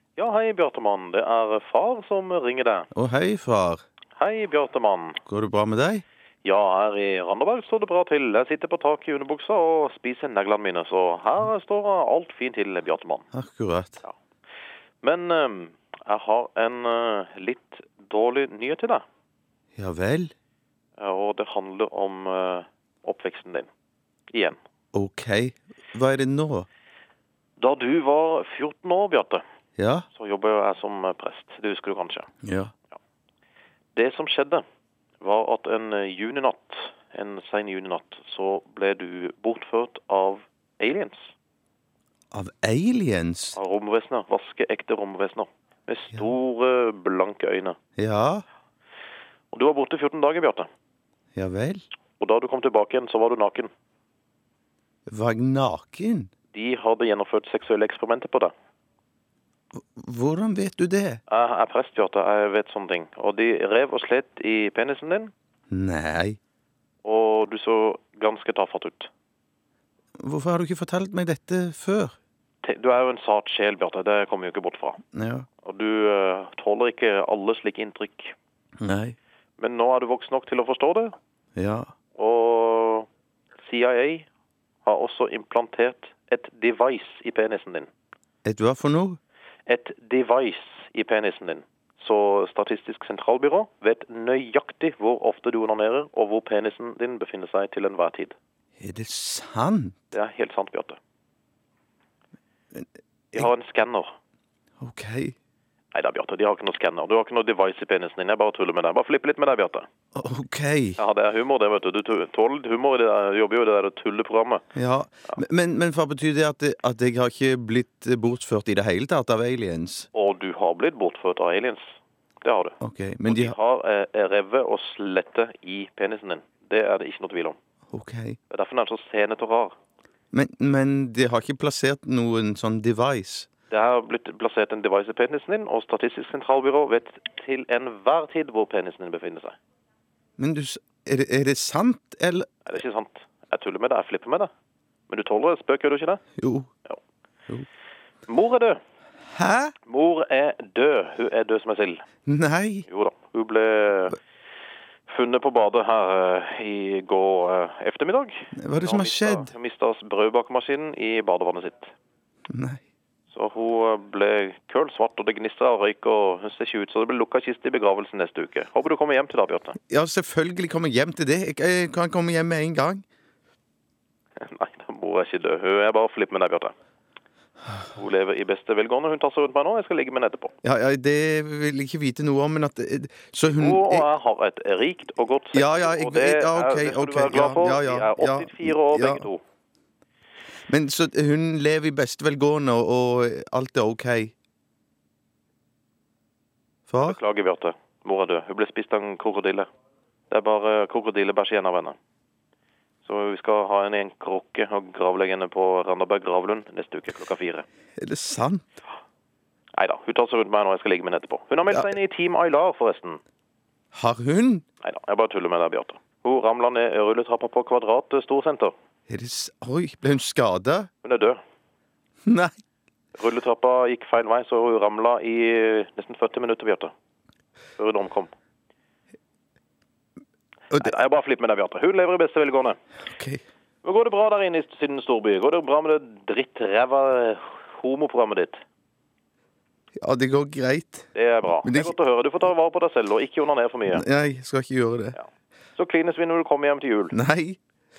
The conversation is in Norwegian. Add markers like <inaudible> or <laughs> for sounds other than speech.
Ja, hei, Bjartemann. Det er far som ringer deg. Å, hei, far. Hei, Bjartemann. Går det bra med deg? Ja, her i Randaberg står det bra til. Jeg sitter på taket i underbuksa og spiser neglene mine, så her står det alt fint til, Bjartemann. Akkurat. Men eh, jeg har en eh, litt dårlig nyhet til deg, Ja vel. og det handler om eh, oppveksten din. Igjen. OK. Hva er det nå? Da du var 14 år, Bjarte, Ja? så jobba jeg som prest. Det husker du kanskje? Ja. Det som skjedde, var at en juninatt, en sen juninatt, så ble du bortført av aliens. Av aliens? Av romvesener. Vaskeekte romvesener. Med store, blanke øyne. Ja. Og du var borte 14 dager, Bjarte. Ja vel. Og da du kom tilbake igjen, så var du naken. Var jeg naken? De hadde gjennomført seksuelle eksperimenter på deg. Hvordan vet du det? Jeg er prest, Bjarte. Jeg vet sånne ting. Og de rev og slet i penisen din, Nei. og du så ganske tafatt ut. Hvorfor har du ikke fortalt meg dette før? Te- Du er jo en sart sjel, Bjarte. Det kommer vi jo ikke bort fra. Ja. Og du eh, tåler ikke alle slike inntrykk. Nei. Men nå er du voksen nok til å forstå det, Ja. og CIA har også implantert et device i penisen din. Et hva for noe? Et device i penisen din. Så Statistisk sentralbyrå vet nøyaktig hvor ofte du onanerer, og hvor penisen din befinner seg til enhver tid. Er det sant? Det er helt sant, Bjarte. De har en skanner. OK. Nei da, Bjarte, de har ikke noe skanner. Du har ikke noe device i penisen din. Jeg bare tuller med deg. Bare flippe litt med deg, Bjarte. OK. Ja, det er humor, det, vet du. Du tu- tåler litt humor i det der. Du jobber jo i det der tulleprogrammet. Ja. Men, men far, betyr det at, at jeg har ikke blitt bortført i det hele tatt av aliens? Og du har blitt bortført av aliens. Det har du. OK. Men de De har eh, revet og slettet i penisen din. Det er det ikke noe tvil om. OK. Det er derfor den er så senete og rar. Men, men de har ikke plassert noen sånn device? Det har blitt plassert en device i penisen din, og Statistisk sentralbyrå vet til enhver tid hvor penisen din befinner seg. Men du, s- er, det, er det sant, eller Er det ikke sant? Jeg tuller med deg, jeg flipper med deg. Men du tåler et spøk, gjør du ikke det? Jo. Mor er død. Hæ? Mor er død. Hun er død som ei sild. Nei. Jo da. Hun ble funnet på badet her eh, i går eh, ettermiddag. Hva er det som har skjedd? Hun mista brødbakemaskinen i badevannet sitt. Nei. Så hun eh, ble køl svart, og det gnistrer av røyk, og hun ser ikke ut, så det blir lukka kiste i begravelsen neste uke. Håper du kommer hjem til da, Bjarte. <laughs> Ja, selvfølgelig kommer jeg hjem til det. Jeg, jeg kan komme hjem med en gang. Nei, da mor er ikke død. Hun er bare flipp med deg, Bjarte. Hun lever i beste velgående. Hun tar seg rundt meg nå. Jeg skal ligge med henne etterpå. Ja, ja, Det vil jeg ikke vite noe om, men at eh, Så hun eh, Og Mm, jeg, jeg har et rikt og godt sex, Ja, ja, jeg- og det, ja, er- ok, det skal ok, du være glad ja, for. ja, ja, Vi er 84 år, ja, ja. begge to. Men så eh, hun lever i beste velgående, og eh, alt er OK? Far? Beklager, Bjarte. Mor er død. Hun ble spist av en krokodille. Det er bare krokodillebæsj igjen av henne. Så vi skal ha henne i en krukke og gravlegge henne på Randaberg gravlund neste uke klokka fire. Er det sant? Nei da, hun tar seg rundt meg nå. Jeg skal ligge med henne etterpå. Hun har meldt seg inn i Team Aylar, forresten. Har hun? Nei da, jeg bare tuller med deg, Bjarte. Hun ramla ned rulletrappa på Kvadrat eh, storsenter. Er det s Oi, ble hun skada? Hun er død. <laughs> Nei. Rulletrappa gikk feil vei, så hun ramla i eh, nesten 40 minutter, Bjarte. Før hun omkom. Og Nei det, da, jeg bare flipper med deg, Bjarte. Hun lever i beste velgående. ok. Men går det bra der inne i Syden storby? Går det bra med det drittræva homoprogrammet ditt? Ja, det går greit. Det er bra. Men Det det- er godt å høre. Du får ta vare på deg selv og ikke onanere for mye. Nei, jeg skal ikke gjøre det. Så klines vi når du kommer hjem til jul. Nei.